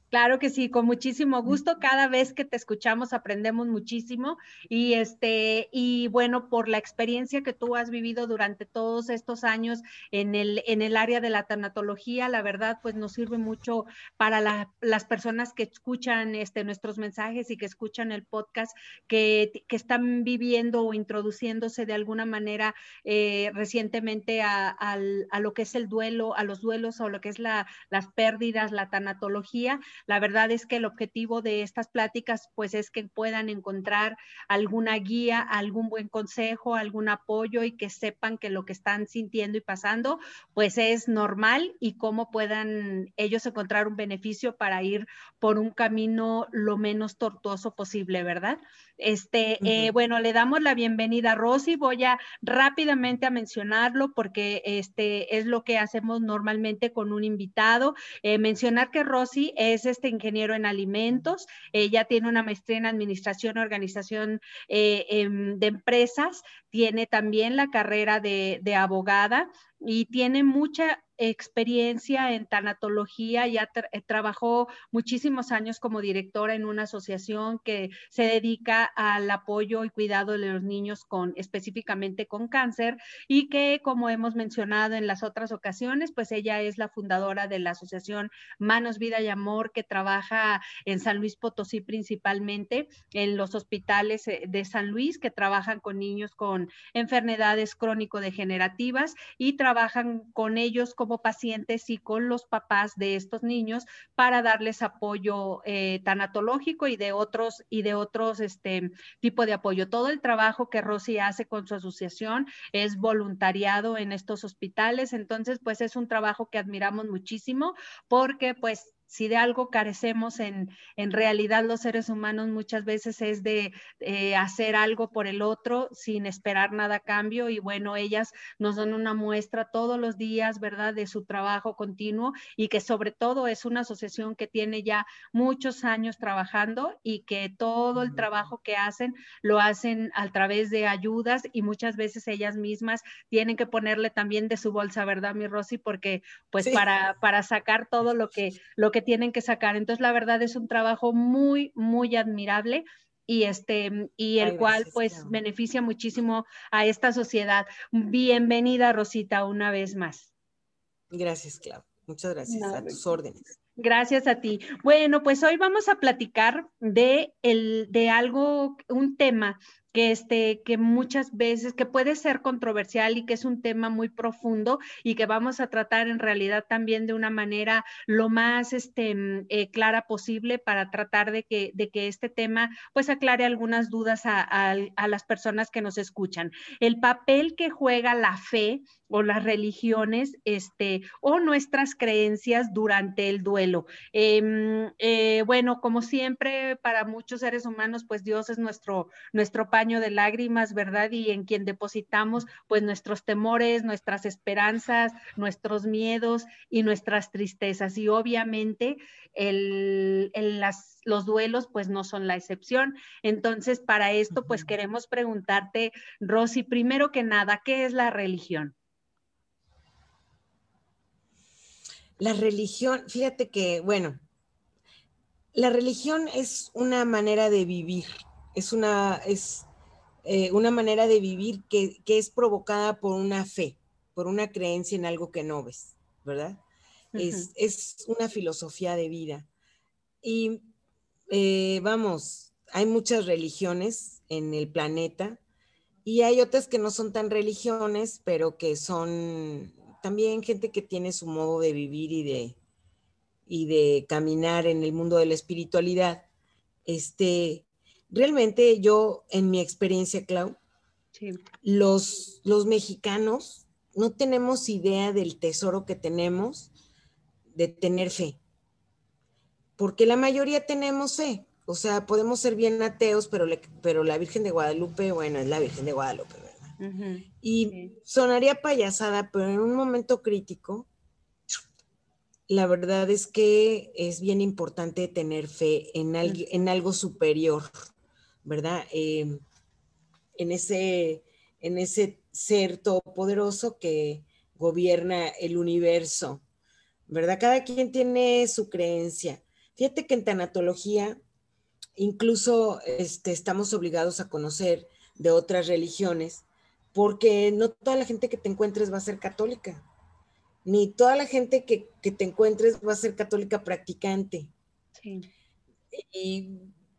Claro que sí, con muchísimo gusto. Cada vez que te escuchamos aprendemos muchísimo. Y este y bueno, por la experiencia que tú has vivido durante todos estos años en el en el área de la tanatología, la verdad pues nos sirve mucho para las personas que escuchan este nuestros mensajes y que escuchan el podcast que, que están viviendo o introduciéndose de alguna manera eh, recientemente a, a, lo que es el duelo, a los duelos o lo que es la, las pérdidas, la tanatología la verdad es que el objetivo de estas pláticas pues es que puedan encontrar alguna guía, algún buen consejo, algún apoyo y que sepan que lo que están sintiendo y pasando pues es normal y cómo puedan ellos encontrar un beneficio para ir por un camino lo menos tortuoso posible, ¿verdad? Este, eh, bueno, le damos la bienvenida a Rosy. Voy a rápidamente a mencionarlo porque este es lo que hacemos normalmente con un invitado. Eh, mencionar que Rosy es este ingeniero en alimentos. Ella tiene una maestría en administración organización eh, em, de empresas. Tiene también la carrera de abogada y tiene mucha experiencia en tanatología, ya eh, trabajó muchísimos años como directora en una asociación que se dedica al apoyo y cuidado de los niños con específicamente con cáncer y que como hemos mencionado en las otras ocasiones, pues ella es la fundadora de la asociación Manos Vida y Amor que trabaja en San Luis Potosí principalmente en los hospitales eh, de San Luis que trabajan con niños con enfermedades crónico-degenerativas y trabajan con ellos como pacientes y con los papás de estos niños para darles apoyo eh, tanatológico y de otros y de otros este tipo de apoyo. Todo el trabajo que Rosy hace con su asociación es voluntariado en estos hospitales, entonces pues es un trabajo que admiramos muchísimo porque pues si de algo carecemos en, en realidad los seres humanos muchas veces es de eh, hacer algo por el otro sin esperar nada a cambio y bueno, ellas nos dan una muestra todos los días, ¿verdad?, de su trabajo continuo y que sobre todo es una asociación que tiene ya muchos años trabajando y que todo el trabajo que hacen lo hacen a través de ayudas y muchas veces ellas mismas tienen que ponerle también de su bolsa, ¿verdad, mi Rosy? Porque pues para, para sacar todo lo que, lo que tienen que sacar. Entonces, la verdad es un trabajo muy, muy admirable y este y el cual pues beneficia muchísimo a esta sociedad. Bienvenida Rosita una vez más. Gracias, Clau. Muchas gracias a tus órdenes. Gracias a ti. Bueno, pues hoy vamos a platicar de el de algo un tema que, este, que muchas veces, que puede ser controversial y que es un tema muy profundo y que vamos a tratar en realidad también de una manera lo más este, mm, eh, clara posible para tratar de que, de que este tema pues aclare algunas dudas a, a las personas que nos escuchan. El papel que juega la fe o las religiones este, o nuestras creencias durante el duelo. Em, eh, bueno, como siempre, para muchos seres humanos, pues Dios es nuestro, nuestro paño de lágrimas, ¿verdad? Y en quien depositamos pues nuestros temores, nuestras esperanzas, nuestros miedos y nuestras tristezas. Y obviamente el, las, los duelos pues no son la excepción. Entonces, para esto pues queremos preguntarte, Rosy, primero que nada, ¿qué es la religión? La religión, fíjate que, bueno, la religión es una manera de vivir, es una, es, eh, una manera de vivir que, es provocada por una fe, por una creencia en algo que no ves, ¿verdad? es, una filosofía de vida. Y eh, vamos, hay muchas religiones en el planeta y hay otras que no son tan religiones, pero que son también gente que tiene su modo de vivir y de, y de caminar en el mundo de la espiritualidad, este, realmente yo, en mi experiencia, Clau, los, los mexicanos no tenemos idea del tesoro que tenemos de tener fe, porque la mayoría tenemos fe, o sea, podemos ser bien ateos, pero, pero la Virgen de Guadalupe, bueno, es la Virgen de Guadalupe, ¿verdad? y sonaría payasada, pero en un momento crítico, la verdad es que es bien importante tener fe en, en algo superior, ¿verdad? Em, en, ese, en ese ser todopoderoso que gobierna el universo, ¿verdad? Cada quien tiene su creencia. Fíjate que en tanatología incluso este, estamos obligados a conocer de otras religiones, porque no toda la gente que te encuentres va a ser católica ni toda la gente que, te encuentres va a ser católica practicante. Sí. Y